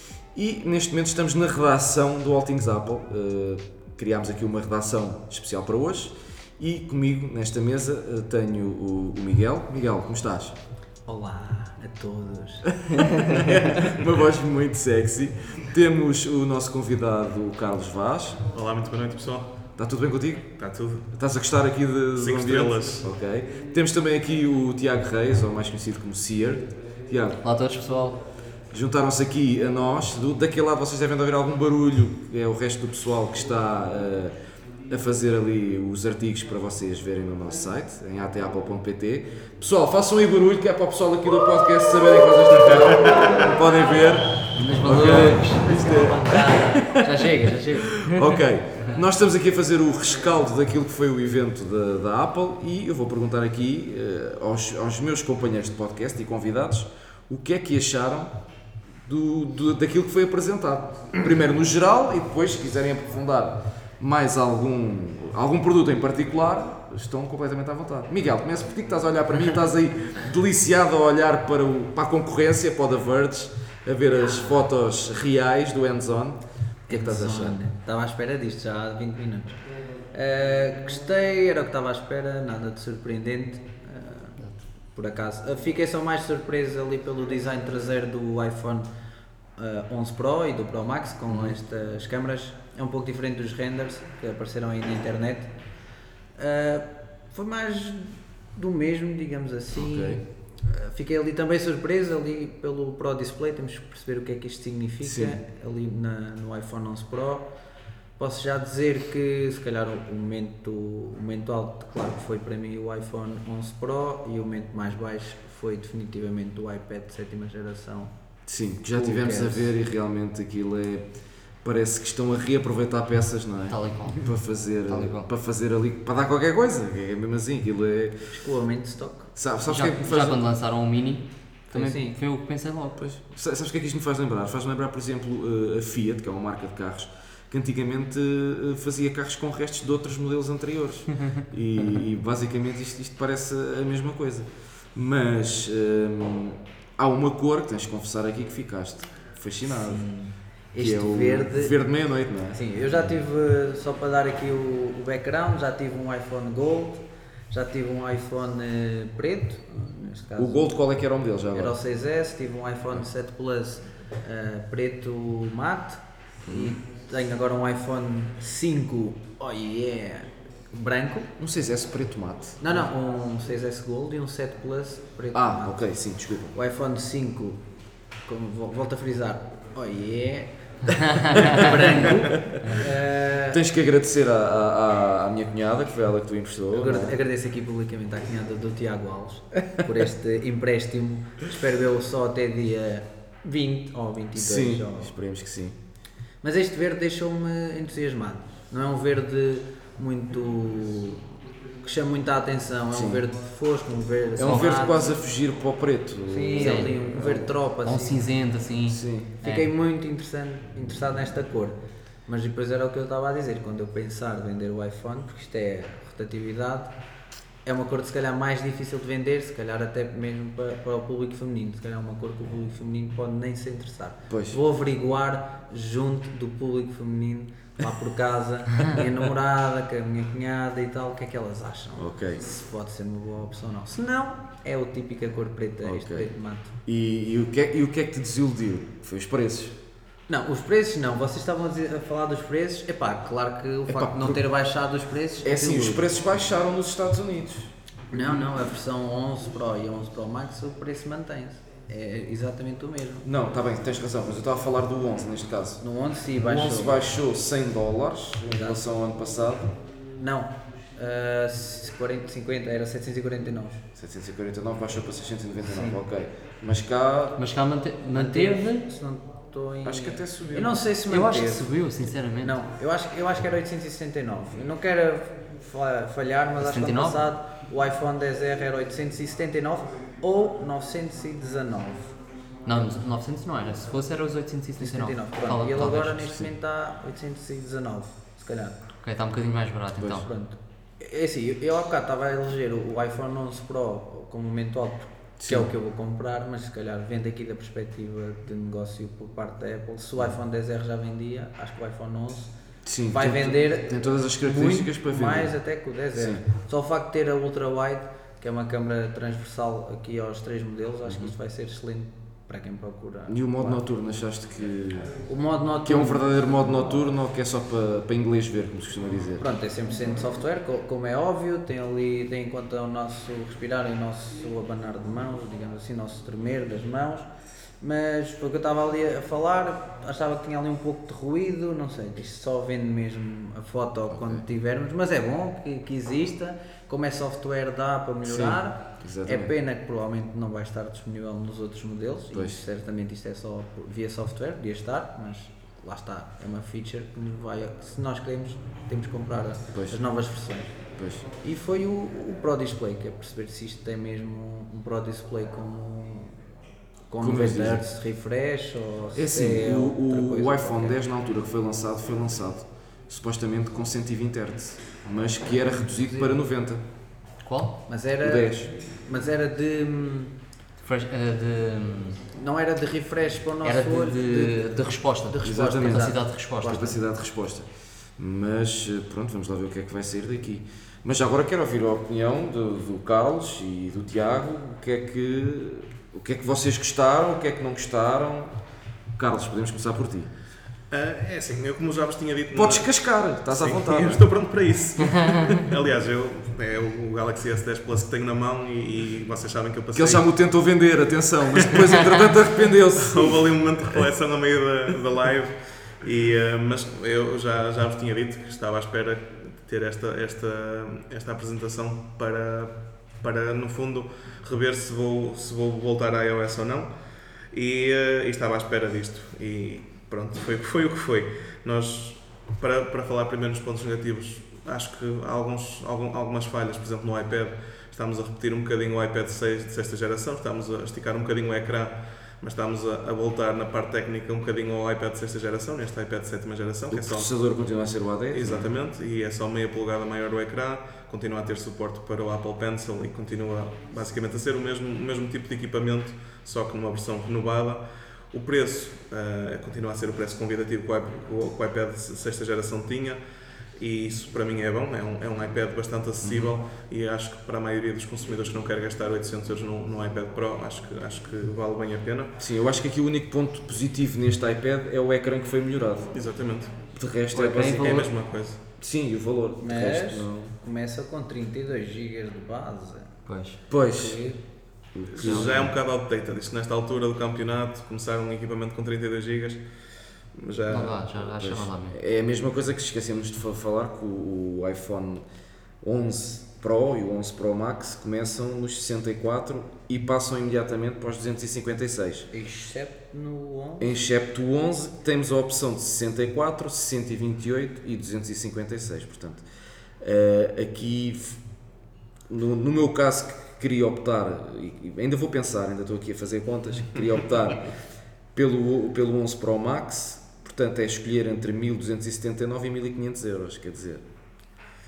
E neste momento estamos na redação do All Things Apple. Uh, criámos aqui uma redação especial para hoje e comigo nesta mesa uh, tenho o, o Miguel. Miguel, como estás? Olá a todos. Uma voz muito sexy. Temos o nosso convidado, o Carlos Vaz. Olá, muito boa noite pessoal. Está tudo bem contigo? Está tudo? Estás a gostar aqui de. do Cinco ambiente? estrelas. Ok. Temos também aqui o Tiago Reis, ou mais conhecido como Sear. Tiago, Olá a todos, pessoal. juntaram-se aqui a nós. Do, daquele lado vocês devem ouvir algum barulho, é o resto do pessoal que está eh, a fazer ali os artigos para vocês verem no nosso site, em atapple.pt. Pessoal, façam aí barulho, que é para o pessoal aqui do podcast saberem que vocês estão. Podem ver. Meus malucos. Já chega, já chega. Ok, nós estamos aqui a fazer o rescaldo daquilo que foi o evento da, da Apple e eu vou perguntar aqui eh, aos, aos meus companheiros de podcast e convidados o que é que acharam do, do- daquilo que foi apresentado. Primeiro no geral e depois, se quiserem aprofundar mais algum, algum produto em particular, estão completamente à vontade. Miguel, começo por ti que estás a olhar para mim, estás aí deliciado a olhar para, o- para a concorrência, para o da Verge, a ver as fotos reais do hands-on. O que é que estás a achar? Estava à espera disto já há 20 minutos. Eh, gostei, era o que estava à espera, nada de surpreendente. eh, por acaso. Eh, Fiquei só mais surpreso ali pelo design traseiro do iPhone eh, 11 Pro e do Pro Max com estas câmaras. É um pouco diferente dos renders que apareceram aí na internet. Eh, foi mais do mesmo, digamos assim. Ok. Eh, Fiquei ali também surpreso ali pelo Pro Display, temos que perceber o que é que isto significa Sim. ali na- no iPhone 11 Pro. Posso já dizer que se calhar o o momento, o momento alto, claro que foi para mim o iPhone 11 Pro e o momento mais baixo foi definitivamente o iPad de sétima geração. Sim, que já O tivemos a Cavs. ver e realmente aquilo é. Parece que estão a reaproveitar peças, não é? Tal e qual. Para fazer, Tal e qual. para fazer ali, para dar qualquer coisa, que é mesmo assim, aquilo é. Escoamento de stock. Sabe, sabes o já, que é que me já faz. quando lançaram o Mini, também Foi assim. foi o que pensei logo. Pois, sa- sabes o que é que isto me faz lembrar? Faz lembrar, por exemplo, eh, a Fiat, que é uma marca de carros, que antigamente eh, fazia carros com restos de outros modelos anteriores. e, e, basicamente isto, isto parece a mesma coisa. Mas hum, há uma cor que tens de confessar aqui que ficaste fascinado. que Este é o verde. Verde meia-noite, não é? Sim, Assim, eu já tive, só para dar aqui o, o background, já tive um iPhone Gold, já tive um iPhone eh, preto, neste caso O Gold, qual é que era o modelo já Era o agora? 6S, tive um iPhone 7 Plus eh, preto mate Uhum. e tenho agora um iPhone 5, oh yeah, branco. Não sei se é preto mate. Não, não, um 6S Gold e um 7 Plus preto Ah, mate. ok, sim, desculpa. O iPhone 5, como vol- volto a frisar, oh yeah, branco. Eh, Tens que agradecer à, à- à- à minha cunhada, que foi ela que tu emprestou. Agra- não é? Agradeço aqui publicamente à cunhada do Tiago Alves por este empréstimo. Espero eu só até dia 20 ou 22. Sim, ou- esperemos que sim. Mas este verde deixou-me entusiasmado. Não é um verde muito. que chama muita atenção. É Sim. um verde fosco, um verde. É um verde somado. quase a fugir para o preto. Sim, Sim. ali, um verde tropa. Dá um Assim. cinzento assim. Sim. Fiquei muito interessante, interessado nesta cor. Mas depois era o que eu estava a dizer, quando eu pensar vender o iPhone, porque isto é rotatividade, é uma cor que se calhar mais difícil de vender, se calhar até mesmo para, para o público feminino. Se calhar é uma cor que o público feminino pode nem se interessar. Pois. Vou averiguar junto do público feminino, lá por casa, minha namorada, com a minha cunhada e tal, o que é que elas acham. Ok. Se pode ser uma boa opção ou não. Se não, é o típica cor preta, este Ok. preto mato. E, e o que é, e o que é que te desiludiu? Foi os preços. Não, os preços não. Vocês estavam a, dizer- a falar dos preços. Epá, claro que o Epá, facto de não porque- ter baixado os preços. É assim, os desilude. preços baixaram nos Estados Unidos. Não, não, a versão 11 Pro e a 11 Pro Max, o preço mantém-se. É exatamente o mesmo. Não, está bem, tens razão, mas eu estava a falar do 11 neste caso. No 11 sim, O baixou. 11 baixou 100 dólares em relação ao ano passado, Não, ah, se- 40, 50, era 749. 749 baixou para 699, ok. Mas cá Mas cá mante- manteve. Se não estou em... acho que até subiu. Eu não sei se manteve. Eu acho que subiu, sinceramente. Não, eu acho, eu acho que era 869. Eu não quero fa- falhar, mas acho que ano 79? passado o iPhone 10R era 879 ou 919. Não, os 900 não era. Se fosse, era os 879. 79, pronto. Tal- e ele talvez. agora neste momento está 819, se calhar. Ok, está um bocadinho mais barato então. Pronto. É assim, eu, eu há bocado estava a eleger o o iPhone 11 Pro como momento alto, que é o que eu vou comprar, mas se calhar vendo aqui da perspectiva de negócio por parte da Apple, se o iPhone 10R já vendia, acho que o iPhone 11 Sim, vai tem- vender Tem todas as características para muito vender. mais até que o 10R. Sim. Só o facto de ter a ultra wide, que é uma câmera transversal aqui aos três modelos, acho que isto vai ser excelente para quem procura. Uhum. E o modo noturno, achaste que, O modo noturno que é um verdadeiro modo noturno ou que é só para, para inglês ver, como se costuma dizer? Pronto, é 100% software, co- como é óbvio, tem ali, tem em conta o nosso respirar e o nosso abanar de mãos, digamos assim, o nosso tremer das mãos, mas pelo que eu estava ali a falar, achava que tinha ali um pouco de ruído, não sei, isto só vendo mesmo a foto quando tivermos, mas é bom que, que exista, como é software dá para melhorar, Sim, é exatamente. pena que provavelmente não vai estar disponível nos outros modelos, Pois. e certamente isto é só por- via software, podia estar, mas lá está, é uma feature que nos vai, se nós queremos, temos que comprar a- Pois. as novas versões. Pois. E foi o, o Pro Display, que é perceber se isto tem mesmo um Pro Display como, como Como eles 90 Hz refresh ou se É assim, é o, outra o- coisa o iPhone qualquer. 10 na altura que foi lançado, foi lançado supostamente com 120 Hz, mas que era reduzido para 90. Qual? Mas era, O 10. mas era de. hum, Fresh- eh, de, hum, Não era de refresh para o nosso era de, olho. de, de resposta. de resposta, Exatamente. exato. Capacidade de resposta. Capacidade de resposta. Mas eh, pronto, vamos lá ver o que é que vai sair daqui. Mas já agora quero ouvir a opinião do, do Carlos e do Tiago, o que, é que, o que é que vocês gostaram, o que é que não gostaram. Carlos, podemos começar por ti. Ah, é assim, eu como já vos tinha dito. Podes na- cascar, estás à Sim, vontade. Eu estou pronto para isso. Aliás, eu, é o Galaxy S10 Plus que tenho na mão e, e vocês sabem que eu Que passei. ele já me o tentou vender, atenção, mas depois entretanto arrependeu-se. Houve ali um momento de reflexão no meio da, da live, e, ah, mas eu já, já vos tinha dito que estava à espera de ter esta, esta, esta apresentação para, para, no fundo, rever se vou, se vou voltar à iOS ou não. E, ah, e estava à espera disto. E pronto, foi, foi o que foi. Nós, para, para falar primeiro nos pontos negativos, acho que há alguns, algum- algumas falhas, por exemplo, no iPad. Estamos a repetir um bocadinho o iPad 6 de sexta geração, estamos a esticar um bocadinho o ecrã mas estamos a, a voltar na parte técnica um bocadinho ao iPad de sexta geração, neste iPad de sétima geração, O que é só. processador continua a ser o A10. Exatamente, e é só meia polegada maior o ecrã, continua a ter suporte para o Apple Pencil e continua basicamente a ser o mesmo, o mesmo tipo de equipamento, só que numa versão renovada. O preço eh, continua a ser o preço convidativo que o, iP- que o- que o iPad de sexta geração tinha, e isso para mim é bom, é um, é um iPad bastante acessível e acho que para a maioria dos consumidores que não quer gastar 800 euros num, num iPad Pro, acho que, acho que vale bem a pena. Sim, eu acho que aqui o único ponto positivo neste iPad é o ecrã que foi melhorado. Exatamente. De resto O é ecrã e basic- É a valor. mesma coisa. Sim, e o valor. De Mas- resto, não. Começa com 32 GB de base. Pois. Pois, Já é um bocado outdated. Isto nesta altura do campeonato, começar um equipamento com 32 GB, já. Não dá, já acho que não dá mesmo. é a mesma coisa que esquecemos de fa- falar que o o iPhone 11 Pro e o 11 Pro Max começam nos 64 e passam imediatamente para os 256. Excepto no 11. Excepto o 11, temos a opção de 64, 128 e 256. Portanto, eh, aqui, f- no, no meu caso, que queria optar, e e ainda vou pensar, ainda estou aqui a fazer contas, queria optar pelo, pelo 11 Pro Max, portanto, é escolher entre 1279 e 1500 euros. Quer dizer,